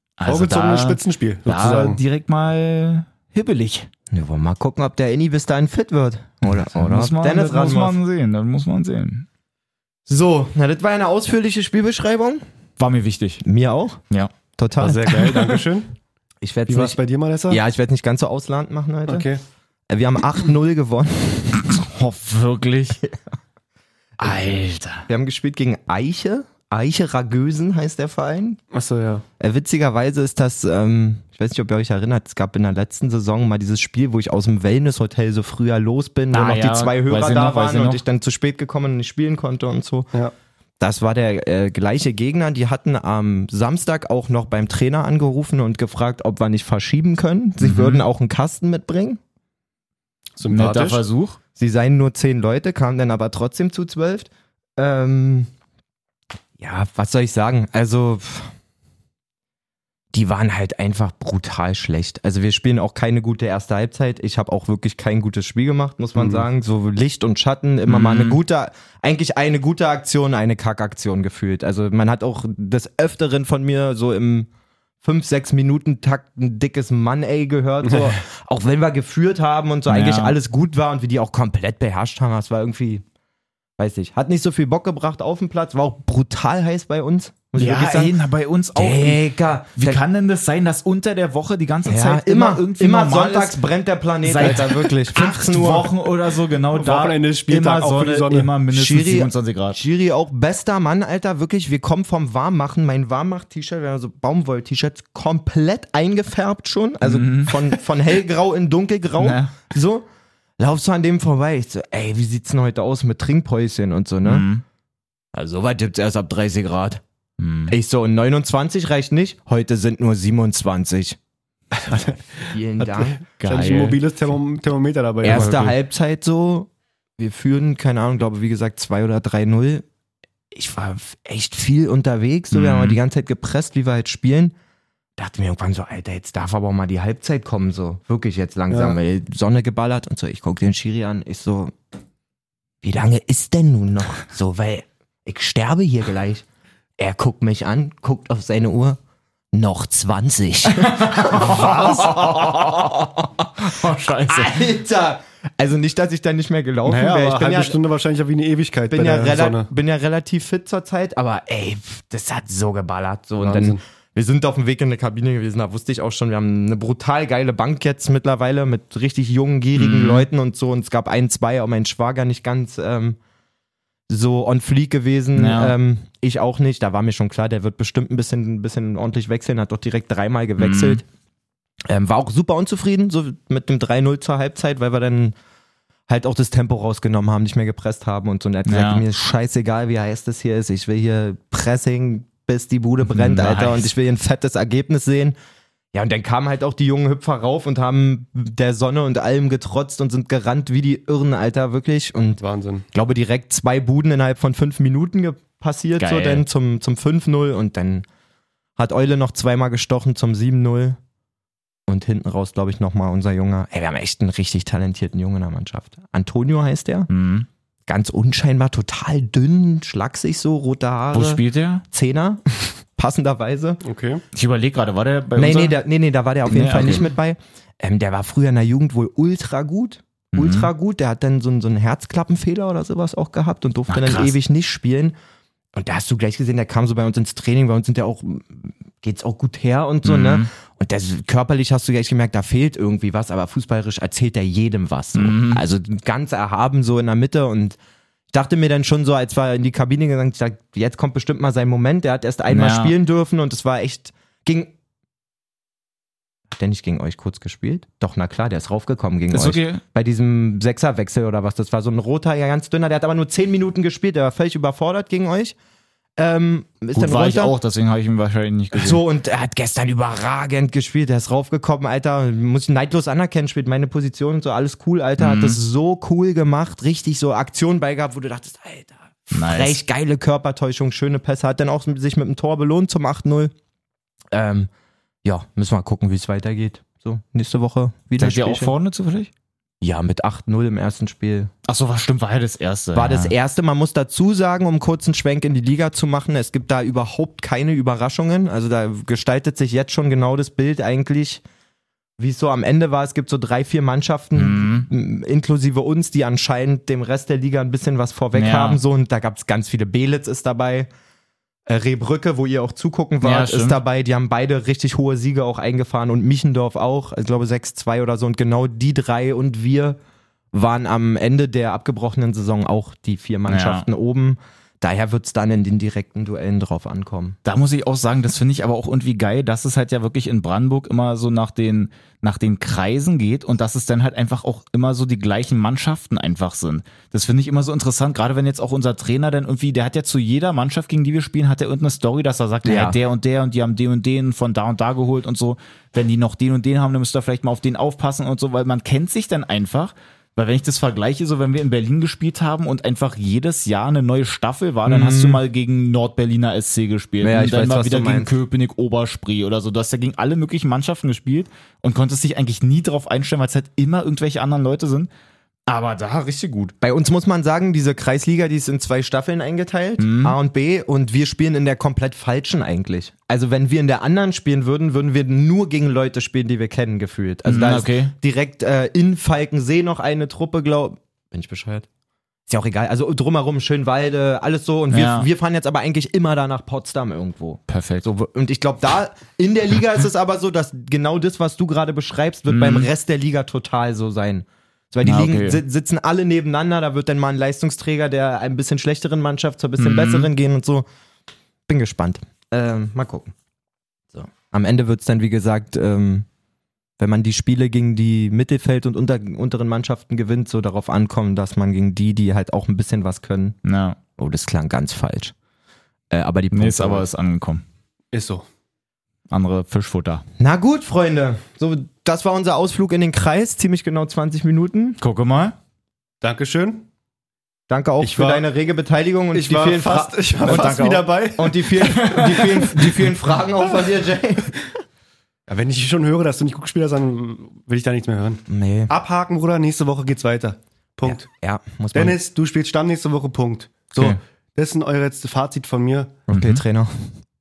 vorgezogenes Spitzenspiel, da sozusagen. direkt mal hibbelig. Wir wollen mal gucken, ob der Inni bis dahin fit wird. Oder, Dann oder? Muss man, Dennis das muss Rasmus. man sehen, dann muss man sehen. So, na, das war eine ausführliche Spielbeschreibung. War mir wichtig. Mir auch. Ja. Total. War sehr geil, Dankeschön. ich werde Wie war es nicht. bei dir, Malessa? Ja, ich werde nicht ganz so ausland machen heute. Okay. Äh, Wir haben 8-0 gewonnen. Oh, wirklich? Alter. Wir haben gespielt gegen Eiche. Eiche Ragösen heißt der Verein. Achso, ja. Äh, witzigerweise ist das, ähm, ich weiß nicht, ob ihr euch erinnert, es gab in der letzten Saison mal dieses Spiel, wo ich aus dem Wellness-Hotel so früher los bin, wo Ah, noch ja, die zwei weiß Hörer da ich noch, weiß waren ich und noch. ich dann zu spät gekommen und nicht spielen konnte und so. Ja. Das war der äh, gleiche Gegner. Die hatten am Samstag auch noch beim Trainer angerufen und gefragt, ob wir nicht verschieben können. Sie würden auch einen Kasten mitbringen. Netter Sympathisch. Versuch. Sie seien nur zehn Leute, kamen dann aber trotzdem zu zwölf. Ähm, ja, was soll ich sagen? Also, pff, die waren halt einfach brutal schlecht. Also, wir spielen auch keine gute erste Halbzeit. Ich habe auch wirklich kein gutes Spiel gemacht, muss man Mhm. sagen. So Licht und Schatten, immer mal eine Mhm. gute, eigentlich eine gute Aktion, eine Kackaktion gefühlt. Also, man hat auch des Öfteren von mir so im fünf, sechs Minuten Takt ein dickes Mann, ey, gehört. So. auch wenn wir geführt haben und so eigentlich Ja. alles gut war und wir die auch komplett beherrscht haben, das war irgendwie, weiß nicht, hat nicht so viel Bock gebracht auf dem Platz, war auch brutal heiß bei uns. Muss ich wirklich sagen. na, bei uns Digga, Wie da- kann denn das sein, dass unter der Woche die ganze ja, Zeit immer, halt immer, immer, irgendwie normal sonntags ist? brennt der Planet, Seit Alter, wirklich. 15 Acht Uhr. Wochen oder so, genau da. Wochenende ist Spieltag, immer auch für die Sonne, Sonne. immer mindestens Schiri- 27 Grad. Chiri auch bester Mann, Alter, wirklich. Wir kommen vom Warmmachen. Mein Warmmacht-T-Shirt, wir haben so Baumwoll-T-Shirts, komplett eingefärbt schon. Also von, von hellgrau in dunkelgrau. Mhm. Ja. So. Laufst du an dem vorbei? Ich so, ey, wie sieht's denn heute aus mit Trinkpäuschen und so, ne? Mhm. Also, soweit gibt's erst ab 30 Grad. Mhm. Ich so, und 29 reicht nicht. Heute sind nur 27. Vielen Dank. Wahrscheinlich ein mobiles Thermom Thermometer dabei. Erste Irgendwie. Halbzeit so, wir führen, keine Ahnung, glaube wie gesagt 2 oder 3-0. Ich war f- echt viel unterwegs, so, wir haben Mhm. mal die ganze Zeit gepresst, wie wir halt spielen. Dachte mir irgendwann so, Alter, jetzt darf aber auch mal die Halbzeit kommen, so. Wirklich jetzt langsam, Ja. weil Sonne geballert und so. Ich gucke den Schiri an, ich so, wie lange ist denn nun noch? So, weil ich sterbe hier gleich. Er guckt mich an, guckt auf seine Uhr. Noch 20. Oh, scheiße. Alter! Also nicht, dass ich dann nicht mehr gelaufen Naja, wäre. aber Ich bin halbe ja, Stunde wahrscheinlich ja wie eine Ewigkeit bin, bei ja der rela- Sonne. bin ja relativ fit zur Zeit, aber ey, pf, das hat so geballert. So. Und dann, Wahnsinn. wir sind auf dem Weg in eine Kabine gewesen, da wusste ich auch schon, wir haben eine brutal geile Bank jetzt mittlerweile mit richtig jungen, gierigen Mhm. Leuten und so. Und es gab ein, zwei, auch mein Schwager nicht ganz ähm, so on fleek gewesen. Ja. Ähm, ich auch nicht. Da war mir schon klar, der wird bestimmt ein bisschen, ein bisschen ordentlich wechseln, hat doch direkt dreimal Mhm. gewechselt. Ähm, war auch super unzufrieden, so mit dem 3-0 zur Halbzeit, weil wir dann halt auch das Tempo rausgenommen haben, nicht mehr gepresst haben und so. Und er hat gesagt, Ja. mir ist scheißegal, wie heiß das hier ist. Ich will hier Pressing, bis die Bude brennt, Nice. Alter. Und ich will hier ein fettes Ergebnis sehen. Ja, und dann kamen halt auch die jungen Hüpfer rauf und haben der Sonne und allem getrotzt und sind gerannt wie die Irren, Alter, wirklich. Und Wahnsinn. ich glaube, direkt zwei Buden innerhalb von fünf Minuten ge- passiert, so Geil. denn zum, zum 5-0 und dann hat Eule noch zweimal gestochen zum 7-0 und hinten raus, glaube ich, nochmal unser Junge. Ey, wir haben echt einen richtig talentierten Jungen in der Mannschaft. Antonio heißt der. Mhm. Ganz unscheinbar, total dünn, schlaksig so, rote Haare. Wo spielt der? Zehner, passenderweise. Okay. Ich überlege gerade, war der bei Nee, uns? nee, da, nee, nee, da war der auf jeden Nee, Fall okay. nicht mit bei. Ähm, der war früher in der Jugend wohl ultra gut. Mhm. Ultra gut. Der hat dann so, einen- so einen Herzklappenfehler oder sowas auch gehabt und durfte Ach, dann krass. ewig nicht spielen. Und da hast du gleich gesehen, der kam so bei uns ins Training. Bei uns sind ja auch, geht's auch gut her und so, Mhm. ne? Und das, körperlich hast du gleich gemerkt, da fehlt irgendwie was, aber fußballerisch erzählt er jedem was. So. Mhm. Also ganz erhaben so in der Mitte und ich dachte mir dann schon so, als wir in die Kabine gegangen, ich dachte, jetzt kommt bestimmt mal sein Moment. Der hat erst einmal Ja. spielen dürfen und es war echt, ging, hat der nicht gegen euch kurz gespielt? Doch, na klar, der ist raufgekommen gegen Ist euch. okay. Bei diesem Sechserwechsel oder was, das war so ein roter, ja ganz dünner, der hat aber nur 10 Minuten gespielt, der war völlig überfordert gegen euch. Ähm, ist Gut, dann war runter. ich auch, deswegen habe ich ihn wahrscheinlich nicht gesehen. So, und er hat gestern überragend gespielt. Er ist raufgekommen, Alter. Muss ich neidlos anerkennen, spielt meine Position und so. Alles cool, Alter. Mhm. Hat das so cool gemacht. Richtig so Aktionen bei gehabt, wo du dachtest, Alter. Nice. Recht geile Körpertäuschung, schöne Pässe. Hat dann auch sich mit dem Tor belohnt zum 8-0. Ähm, ja, müssen wir mal gucken, wie es weitergeht. So, nächste Woche wieder. Seid ihr auch Spielchen. vorne zufällig? Ja, mit 8-0 im ersten Spiel. Achso, war stimmt, war ja das erste. War ja. das erste, man muss dazu sagen, um kurz einen Schwenk in die Liga zu machen, es gibt da überhaupt keine Überraschungen. Also da gestaltet sich jetzt schon genau das Bild eigentlich, wie es so am Ende war. Es gibt so drei, vier Mannschaften, Mhm. m, inklusive uns, die anscheinend dem Rest der Liga ein bisschen was vorweg Ja. haben. So, und da gab es ganz viele. Belitz ist dabei. äh, Rehbrücke, wo ihr auch zugucken Ja, wart, ist stimmt. dabei. Die haben beide richtig hohe Siege auch eingefahren und Michendorf auch. Ich glaube 6-2 oder so. Und genau die drei und wir waren am Ende der abgebrochenen Saison auch die vier Mannschaften oben. Daher wird es dann in den direkten Duellen drauf ankommen. Da muss ich auch sagen, das finde ich aber auch irgendwie geil, dass es halt ja wirklich in Brandenburg immer so nach den, nach den Kreisen geht und dass es dann halt einfach auch immer so die gleichen Mannschaften einfach sind. Das finde ich immer so interessant, gerade wenn jetzt auch unser Trainer dann irgendwie, der hat ja zu jeder Mannschaft, gegen die wir spielen, hat er irgendeine Story, dass er sagt, ja. Ja. der und der und die haben den und den von da und da geholt und so. Wenn die noch den und den haben, dann müsst ihr vielleicht mal auf den aufpassen und so, weil man kennt sich dann einfach. Weil wenn ich das vergleiche, so wenn wir in Berlin gespielt haben und einfach jedes Jahr eine neue Staffel war, dann hast du mal gegen Nordberliner SC gespielt. Ja, Und ich dann weiß, mal was wieder du gegen meinst. Köpenick, Oberspree oder so. Du hast ja gegen alle möglichen Mannschaften gespielt und konntest dich eigentlich nie drauf einstellen, weil es halt immer irgendwelche anderen Leute sind. Aber da richtig gut. Bei uns muss man sagen, diese Kreisliga, die ist in zwei Staffeln eingeteilt, Mhm. A und B, und wir spielen in der komplett falschen eigentlich. Also wenn wir in der anderen spielen würden, würden wir nur gegen Leute spielen, die wir kennen, gefühlt. Also Mhm, da okay. ist direkt äh, in Falkensee noch eine Truppe, glaub. Bin ich bescheuert? Ist ja auch egal. Also drumherum, Schönwalde, alles so. Und wir, Ja. wir fahren jetzt aber eigentlich immer da nach Potsdam irgendwo. Perfekt. So, und ich glaube, da in der Liga ist es aber so, dass genau das, was du gerade beschreibst, wird beim Rest der Liga total so sein. So, Weil die Mhm. Na, liegen, okay. si- sitzen alle nebeneinander, da wird dann mal ein Leistungsträger der ein bisschen schlechteren Mannschaft zur Mhm. bisschen besseren gehen und so. Bin gespannt. Ähm, mal gucken. So. Am Ende wird es dann, wie gesagt, ähm, wenn man die Spiele gegen die Mittelfeld- und unter, unteren Mannschaften gewinnt, so darauf ankommen, dass man gegen die, die halt auch ein bisschen was können. Ja. Oh, das klang ganz falsch. Äh, aber die Nee, ist Punkte- aber ist angekommen. Ist so. Andere Fischfutter. Na gut, Freunde. So, das war unser Ausflug in den Kreis. Ziemlich genau 20 Minuten. Gucke mal. Dankeschön. Danke auch Ich für war- deine rege Beteiligung und Ich die war vielen Fra- fast, ich war Und fast danke wieder auch. bei. Und die vielen, die, vielen, die vielen Fragen auch von dir, Jay. Ja, wenn ich schon höre, dass du nicht gut gespielt hast, dann will ich da nichts mehr hören. Nee. Abhaken, Bruder. Nächste Woche geht's weiter. Punkt. Ja, muss man. Dennis, du spielst Stamm nächste Woche. Punkt. So, Okay. das ist euer letztes Fazit von mir. Okay, Trainer.